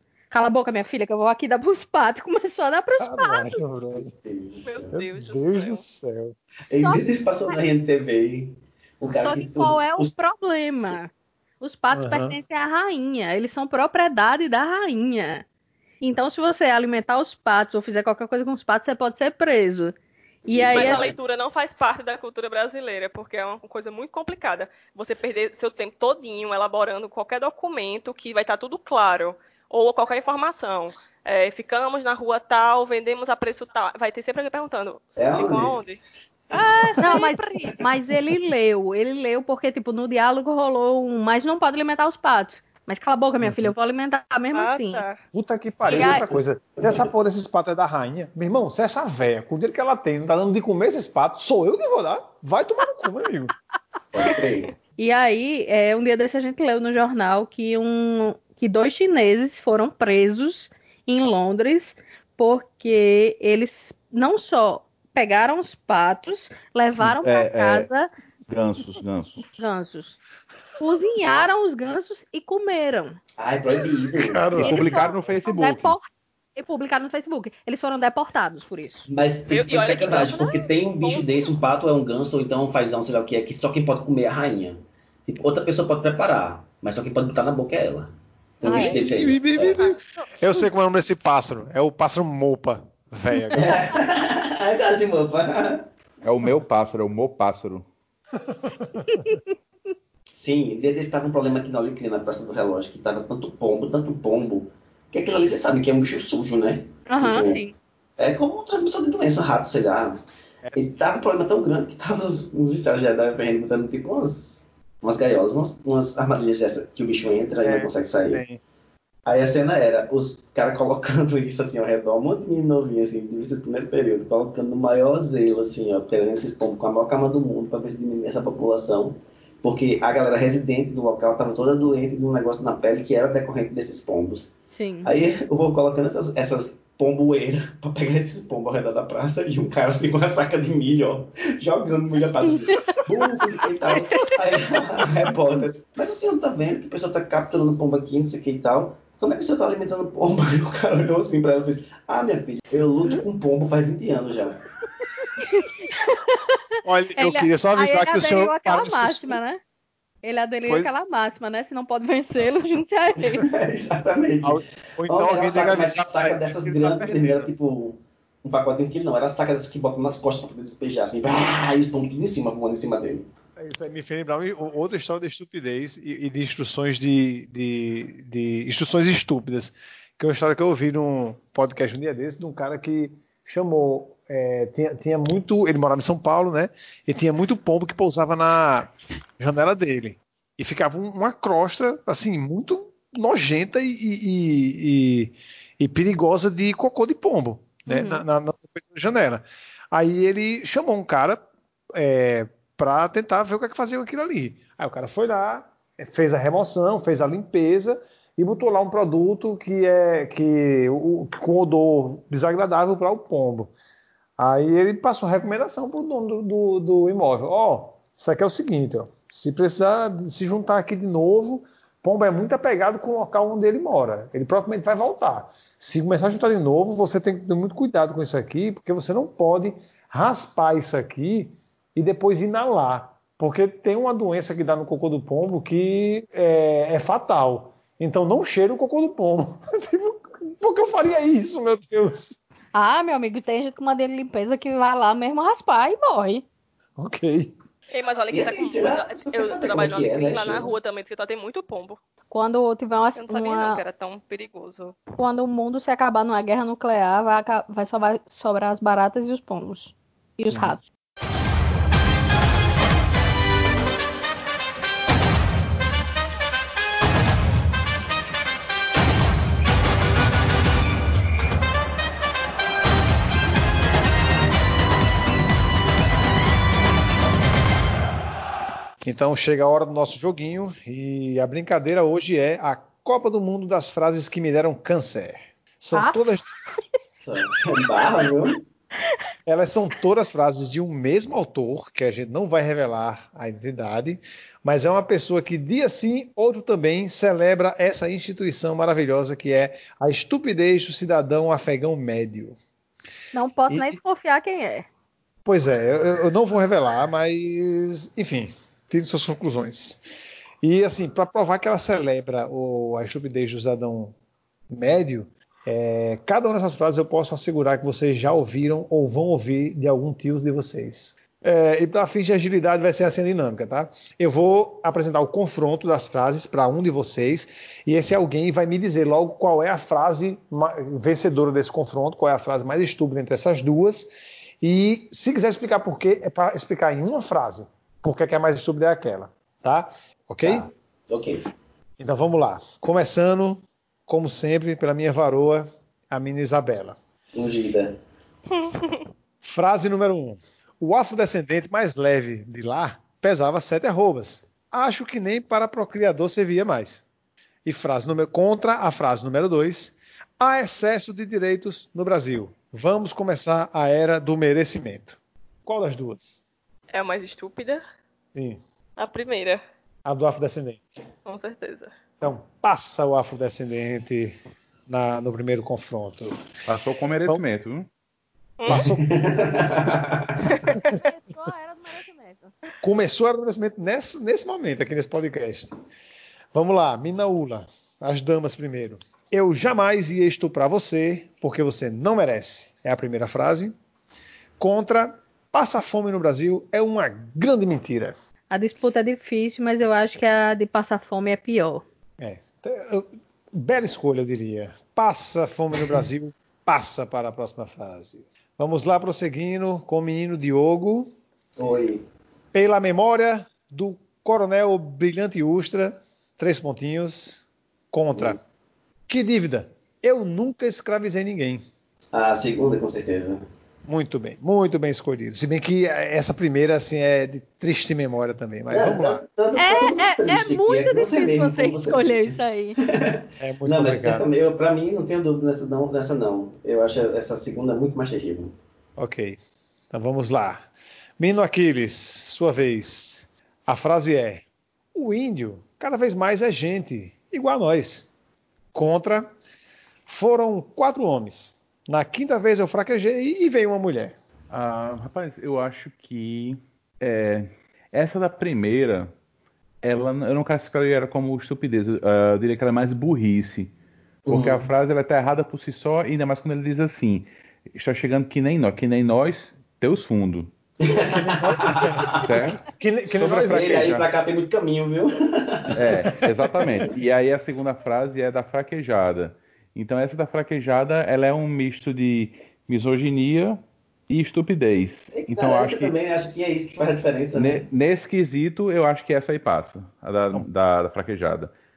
Cala a boca, minha filha, que eu vou aqui dar pros patos. Começou a dar pros patos. Caralho, brother. Meu Meu Deus, Deus do céu. Ele Só- disse passou na RNTV. O cara Só que qual é o problema? Os patos Aham. pertencem à rainha, eles são propriedade da rainha. Então, se você alimentar os patos ou fizer qualquer coisa com os patos, você pode ser preso. E aí, Mas a leitura não faz parte da cultura brasileira, porque é uma coisa muito complicada. Você perder seu tempo todinho elaborando qualquer documento que vai estar tudo claro, ou qualquer informação. É, ficamos na rua tal, vendemos a preço tal. Vai ter sempre alguém perguntando, É ficam onde? É, Não, mas, mas ele leu, ele leu porque, tipo, no diálogo rolou um, mas não pode alimentar os patos. Mas cala a boca, minha filha, eu vou alimentar mesmo Ah, assim. tá. Puta que pariu. E aí- outra coisa, se essa porra desses patos é da rainha, meu irmão, se essa véia, com o dinheiro que ela tem, não tá dando de comer esses patos, sou eu que vou dar. Vai tomar no cu, meu amigo. E aí, é, um dia desse a gente leu no jornal que, um, que dois chineses foram presos em Londres porque eles não só pegaram os patos, levaram É, para é. casa Gansos, gansos. gansos, cozinharam os gansos e comeram. Ai, proibido. Cara, eles Publicaram no Facebook. depor- E publicaram no Facebook. Eles foram deportados por isso. Mas tem que sacanagem, ganso, né? porque tem um bicho Bom. desse, um pato é um ganso, ou então um fazão, sei lá o que é, que só quem pode comer é a rainha. Tipo, outra pessoa pode preparar, mas só quem pode botar na boca é ela. Tem um Ah, bicho é? desse aí. Bi, bi, bi, bi. É. Eu sei como é o nome desse pássaro. É o pássaro mopa, velho. Ai, gosto de mopa. É o meu pássaro, é o meu pássaro. Sim, desse tava um problema aqui na Alecrim, na Praça do Relógio, que tava tanto pombo, tanto pombo, que aquilo ali vocês sabem que é um bicho sujo, né? Aham, Tipo, sim. É como um transmissor de doença, rato, sei lá. E tava um problema tão grande que tava os, os estagiários da FRN botando tipo umas, umas gaiolas, umas, umas armadilhas dessa que o bicho entra e É, não consegue sair. Tem. Aí a cena era os caras colocando isso assim ao redor, um monte de menino novinho, assim, devia ser o primeiro período, colocando no maior zelo, assim, ó, querendo esses pombos com a maior cama do mundo pra ver se diminui essa população. Porque a galera residente do local tava toda doente de um negócio na pele que era decorrente desses pombos. Sim. Aí eu vou colocando essas, essas pomboeiras pra pegar esses pombos ao redor da praça e um cara assim com uma saca de milho, ó, jogando milho a praça assim, bufo e tal. Aí a repórter, mas o senhor não tá vendo que o pessoal tá capturando pombo aqui, não sei o que e tal. Como é que o senhor tá alimentando pombo? Aí o cara olhou assim pra ela e fez, ah, minha filha, eu luto com pombo faz 20 anos já. Olha, eu Ele- queria só avisar ele que o senhor. aderiu àquela parece que- máxima, né? Ele aderiu Pois- àquela máxima, né? Se não pode vencê-lo, junte-se a ele. Exatamente. Ou então Olha, alguém que saca, mas saca ele dessas ele grandes, assim, era tipo um pacotinho que não, era saca dessas que botam nas costas pra poder despejar, assim, ah, e pombos tudo em cima, voando em cima dele. É Isso aí me fez lembrar outra história de estupidez e, e de instruções de, de, de instruções estúpidas. Que é uma história que eu ouvi num podcast um dia desse de um cara que chamou. É, tinha, tinha muito. Ele morava em São Paulo, né? E tinha muito pombo que pousava na janela dele. E ficava um- uma crosta, assim, muito nojenta e, e- e- e- e perigosa de cocô de pombo, né? Uhum. Na, na- na janela. Aí ele chamou um cara. É, para tentar ver o que é que fazia com aquilo ali. Aí o cara foi lá, fez a remoção, fez a limpeza e botou lá um produto que é que o, com odor desagradável para o pombo. Aí ele passou recomendação para o dono do, do, do imóvel. Ó, isso aqui é o seguinte, ó, se precisar se juntar aqui de novo, pombo é muito apegado com o local onde ele mora. Ele provavelmente vai voltar. Se começar a juntar de novo, você tem que ter muito cuidado com isso aqui, porque você não pode raspar isso aqui e depois inalar. Porque tem uma doença que dá no cocô do pombo que é, é fatal. Então não cheira o cocô do pombo. Tipo, Por que eu faria isso, meu Deus? Ah, meu amigo, tem gente com madeira de limpeza que vai lá mesmo raspar e morre. Ok. Ei, mas olha que E tá com Eu trabalho é, Alecrim, né, lá na rua também, que tá tem muito pombo. Quando tiver uma, Eu não sabia uma- não que era tão perigoso. quando o mundo se acabar numa guerra nuclear, vai, vai só vai sobrar as baratas e os pombos. E os Sim. ratos. Então chega a hora do nosso joguinho e a brincadeira hoje é a Copa do Mundo das frases que me deram câncer. São Ah. todas barra, viu? Elas são todas frases de um mesmo autor, que a gente não vai revelar a identidade, mas é uma pessoa que dia sim, outro também celebra essa instituição maravilhosa que é a estupidez do cidadão afegão médio. Não posso E- nem desconfiar quem é. Pois é, eu, eu não vou revelar, mas enfim, tire suas conclusões. E assim, para provar que ela celebra o- a estupidez do cidadão médio, é, cada uma dessas frases eu posso assegurar que vocês já ouviram ou vão ouvir de algum tio de vocês. É, e para fins de agilidade vai ser assim a dinâmica, tá? Eu vou apresentar o confronto das frases para um de vocês e esse alguém vai me dizer logo qual é a frase vencedora desse confronto, qual é a frase mais estúpida entre essas duas. E se quiser explicar por quê, é para explicar em uma frase por que que é mais estúpida é aquela, tá? Ok? Tá. Ok. Então vamos lá. Começando, como sempre, pela minha varoa, a menina Isabela. Ungida. Frase número 1. Um. O afrodescendente mais leve de lá pesava sete arrobas. Acho que nem para procriador servia mais. E frase número contra a frase número 2. Há excesso de direitos no Brasil. Vamos começar a era do merecimento. Qual das duas? É a mais estúpida? Sim. A primeira, A do afrodescendente. com certeza. Então, passa o afrodescendente na- no primeiro confronto. Passou com merecimento, viu? Passou, Começou a era do merecimento. começou a era do merecimento nesse, nesse momento, aqui nesse podcast. Vamos lá, Minaúla. As damas primeiro. Eu jamais ia estuprar você porque você não merece. É a primeira frase. Contra Passa fome no Brasil é uma grande mentira. A disputa é difícil, mas eu acho que a de passar fome é pior. É. Então, Bela escolha, eu diria. Passa fome no Brasil, passa para a próxima fase. Vamos lá, prosseguindo com o menino Diogo. Oi. Pela memória do Coronel Brilhante Ustra, três pontinhos, contra. Que dívida? Eu nunca escravizei ninguém. A segunda, com certeza. Muito bem, muito bem escolhido. Se bem que essa primeira assim é de triste memória também, mas vamos lá. Tá- tá- tá É, é, é muito que difícil você como escolher isso aí. É muito não, mas obrigado. certamente, eu, pra mim, não tenho dúvida nessa não, nessa não. Eu acho essa segunda muito mais terrível. Ok, então vamos lá. Mino Aquiles, sua vez. A frase é: O índio cada vez mais é gente, igual a nós. Contra, foram quatro homens. Na quinta vez eu fraquejei e veio uma mulher. Ah, rapaz, eu acho que é, essa da primeira, ela, eu não classificaria ela como estupidez, eu, ah, eu diria que ela é mais burrice. Porque Uhum. a frase ela tá errada por si só, ainda mais quando ele diz assim: está chegando que nem nós, que nem nós, teus fundos. certo? Que, que nem nós. Ele aí pra cá tem muito caminho, viu? É, exatamente. E aí a segunda frase é da fraquejada. Então essa da fraquejada, ela é um misto de misoginia e estupidez. Então eu Cara, acho eu que também acho que é isso que faz a diferença, né? Nesse quesito, eu acho que essa aí passa, a da, da- da fraquejada.